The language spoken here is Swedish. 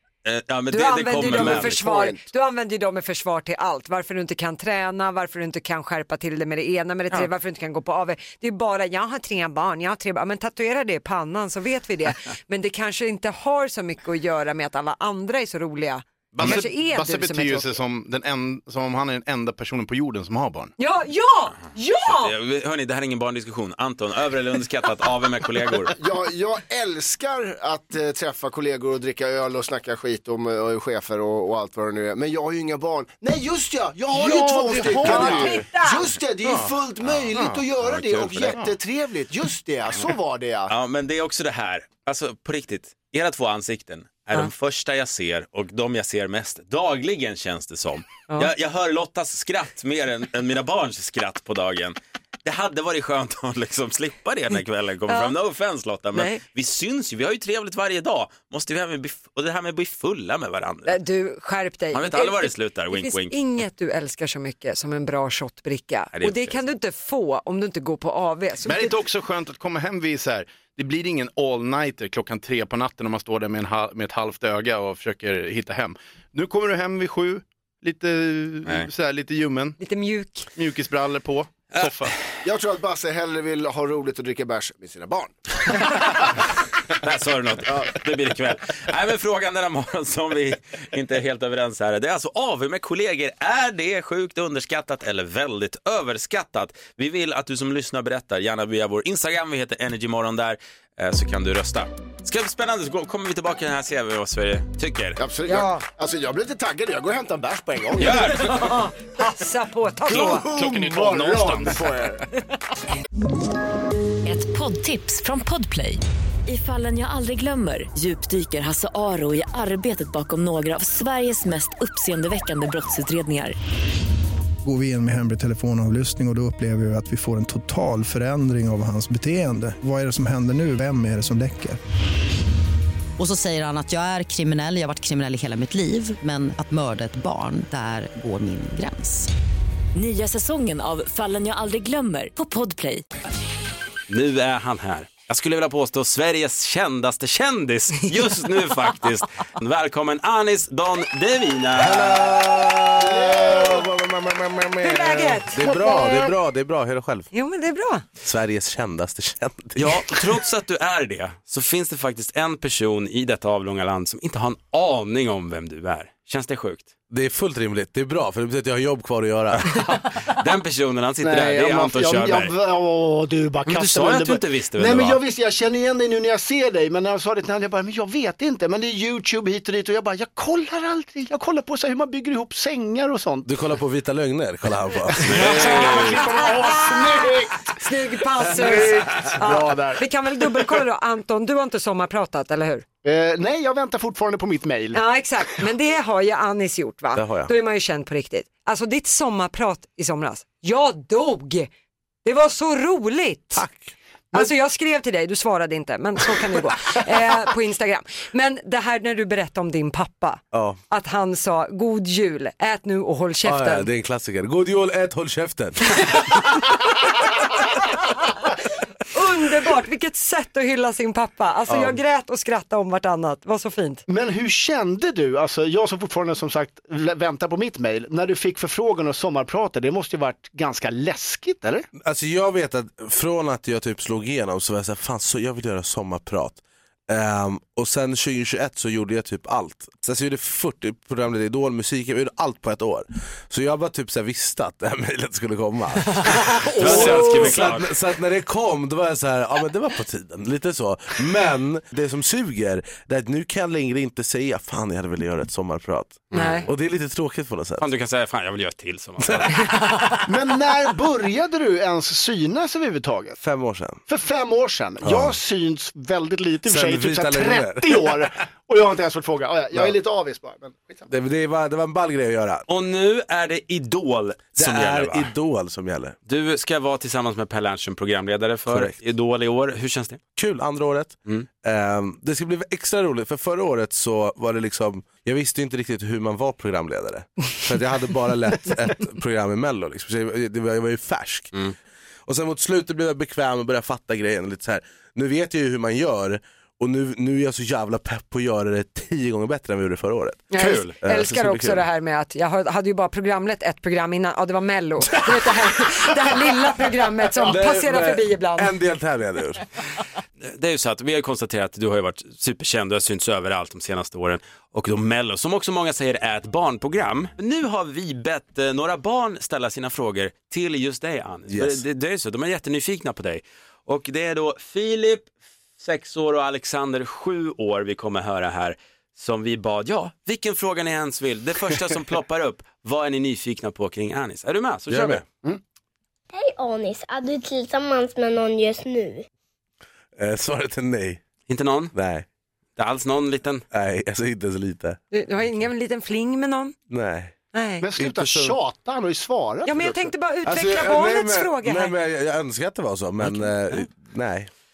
Eh, Ja, men Du, det, det använder, ju kommer dem i med. försvar, Point. du använder ju dem i försvar till allt. Varför du inte kan träna, varför du inte kan skärpa till det med det ena, med det tredje, varför du inte kan gå på AV. Det är bara, jag har tre barn, jag har tre barn. Men tatuera det i pannan så vet vi det. Men det kanske inte har så mycket att göra med att alla andra är så roliga. Det kanske är Basse du som är beter tråkig. sig som, den en, som om han är den enda personen på jorden som har barn. Ja, ja, ja! Eh, Hörni, det här är ingen barndiskussion. Anton, över eller underskattat AW med kollegor? Jag, jag älskar att eh, träffa kollegor och dricka öl och snacka skit om eh, chefer och, och allt vad det nu är. Men jag har ju inga barn. Nej just ja, jag har Ja, ju två det stycken har nu. du. Titta! Just det, det är ju fullt möjligt att göra det kul och för dig. jättetrevligt. Just det, ja, så var det ja. Ja, men det är också det här. Alltså på riktigt, era två ansikten är de första jag ser och de jag ser mest dagligen känns det som. Jag, jag hör Lottas skratt mer än, än mina barns skratt på dagen. Det hade varit skönt att liksom slippa det när kvällen kommer fram. No offense Lotta, men Nej. vi syns ju, vi har ju trevligt varje dag. Måste vi även bli, och det här med att bli fulla med varandra. Nej, Eh, Du, skärp dig. Man vet aldrig var det slutar, Det wink, finns wink. inget du älskar så mycket som en bra shotbricka. Nej, det är och det precis. kan du inte få om du inte går på AV. Så Men är det det- inte också skönt att komma hem vid så här, det blir ingen all-nighter klockan tre på natten om man står där med, en hal- med ett halvt öga och försöker hitta hem. Nu kommer du hem vid sju, lite, Nej. Äh, så här, lite ljummen, Lite mjuk. mjukisbrallor på, soffa. Jag tror att Basse hellre vill ha roligt och dricka bärs med sina barn. Där sa du något. Det blir ikväll. Nej, men frågan denna morgon som vi inte är helt överens här. Det är alltså AV med kollegor. Är det sjukt underskattat eller väldigt överskattat? Vi vill att du som lyssnar berättar, gärna via vår Instagram. Vi heter Energymorgon där, eh, så kan du rösta. Ska det bli spännande så kommer vi tillbaka till den här ser vi vad Sverige tycker. Absolut. Ja. Jag, alltså jag blir lite taggad, jag går och hämtar en bärs på en gång. Gör! Passa på, ta på. Klockan är God morgon tolv någonstans. på er. Ett poddtips från Podplay. I fallen jag aldrig glömmer djupdyker Hasse Aro i arbetet bakom några av Sveriges mest uppseendeväckande brottsutredningar. går vi in med hemlig telefonavlyssning och, och då upplever vi att vi får en total förändring av hans beteende. Vad är det som händer nu? Vem är det som läcker? Och så säger han att jag är kriminell, jag har varit kriminell i hela mitt liv men att mörda ett barn, där går min gräns. Nya säsongen av Fallen jag aldrig glömmer på Podplay. Nu är han här. Jag skulle vilja påstå Sveriges kändaste kändis just nu faktiskt. Välkommen Anis Don Devina. Hur är läget? Det är bra, det är bra, det är bra. Hur är det själv? Jo men det är bra. Sveriges kändaste kändis. Ja, trots att du är det så finns det faktiskt en person i detta avlånga land som inte har en aning om vem du är. Känns det sjukt? Det är fullt rimligt, det är bra för det betyder att jag har jobb kvar att göra. Den personen, han sitter Nej, där, det är jag- Anton jag- jag- Körberg. jag- åh, du bara Men du kastar sa ju under att du bu- inte visste vem Nej det men var. jag visste, jag känner igen dig nu när jag ser dig. Men när jag sa det till honom, jag bara, men jag vet inte. Men det är YouTube hit och dit och jag bara, jag kollar aldrig. Jag kollar på så här, hur man bygger ihop sängar och sånt. Du kollar på Vita Lögner, kollar han på. Snyggt! Snygg passus. Snyggt. Bra där. Vi kan väl dubbelkolla då. Anton, du har inte sommarpratat, eller hur? Eh, nej, jag väntar fortfarande på mitt mail. Ja, exakt. Men det har ju Anis gjort va? Det har jag. Då är man ju känd på riktigt. Alltså ditt sommarprat i somras, jag dog! Det var så roligt! Tack! Alltså jag skrev till dig, du svarade inte, men så kan det gå. eh, på Instagram. Men det här när du berättade om din pappa, Ja. att han sa god jul, ät nu och håll käften. Ja, ja, det är en klassiker. God jul, ät, håll käften. Underbart, vilket sätt att hylla sin pappa. Alltså Ja. jag grät och skrattade om vartannat, det var så fint. Men hur kände du, alltså jag som fortfarande som sagt vä- väntar på mitt mail, när du fick förfrågan och sommarpratet, det måste ju varit ganska läskigt eller? Alltså jag vet att från att jag typ slog igenom så var jag såhär, fan så jag vill göra sommarprat. Ehm, och sen 2021 så gjorde jag typ allt. Sen så gjorde jag 40 program, det Idol, musik, jag gjorde allt på ett år. Så jag bara typ så här visste att det här mejlet skulle komma. Du hade redan skrivit så, klart. att, så att när det kom då var jag så här, ja men det var på tiden, lite så. Men det som suger, det är att nu kan jag längre inte säga, fan jag hade velat göra ett sommarprat. Nej. Och det är lite tråkigt på något sätt. Fan du kan säga, fan jag vill göra ett till som Men när började du ens synas överhuvudtaget? Fem år sedan. För fem år sedan? Ja. Jag har synts väldigt lite i och för Sen sig, typ så här Vita Lögner. 30 år och jag har inte ens fått fråga. Ja, Jag är Ja. lite avis bara. Men... Det, det, var, det var en ball grej att göra. Och nu är det Idol Det som är gäller va? Idol som gäller. Du ska vara tillsammans med Per Lernström programledare för Korrekt. Idol i år. Hur känns det? Kul, andra året. Ehm, det ska bli extra roligt, för förra året så var det liksom, jag visste ju inte riktigt hur man var programledare. För att jag hade bara lett ett program i mello, liksom. så jag, det var, jag var ju färsk. Och sen mot slutet blev jag bekväm och började fatta grejen. Lite så här. Nu vet jag ju hur man gör och nu, nu är jag så jävla pepp på att göra det tio gånger bättre än vi gjorde förra året. Jag äls- Ehm, så ska älskar bli också kul. det här med att jag har- hade ju bara programlett ett program innan, ja det var mello. Du vet det, här, det här lilla programmet som Det- passerar det- förbi ibland. En deltävling hade jag gjort. Det är ju så att vi har ju konstaterat att du har ju varit superkänd, du har synts överallt de senaste åren. Och då Mello, som också många säger är ett barnprogram. Nu har vi bett eh, några barn ställa sina frågor till just dig Anis. Yes. För Det, det är ju så, de är jättenyfikna på dig. Och det är då Filip, 6 år och Alexander, 7 år vi kommer höra här. Som vi bad, ja, vilken fråga ni ens vill. Det första som ploppar upp, vad är ni nyfikna på kring Anis? Är du med? Så Jag kör är vi. med. Hej Anis, är du tillsammans med någon just nu? Ehm, svaret är nej. Inte någon? Nej. Inte alls någon liten? Nej, alltså inte ens lite. Du, du har ingen liten fling med någon? Nej. Nej. Men sluta Inte så- tjata, han har ju svarat. Ja men jag tänkte bara utveckla Alltså, jag- barnets nej, men, fråga nej, här. men jag, jag önskar att det var så, men eh, nej.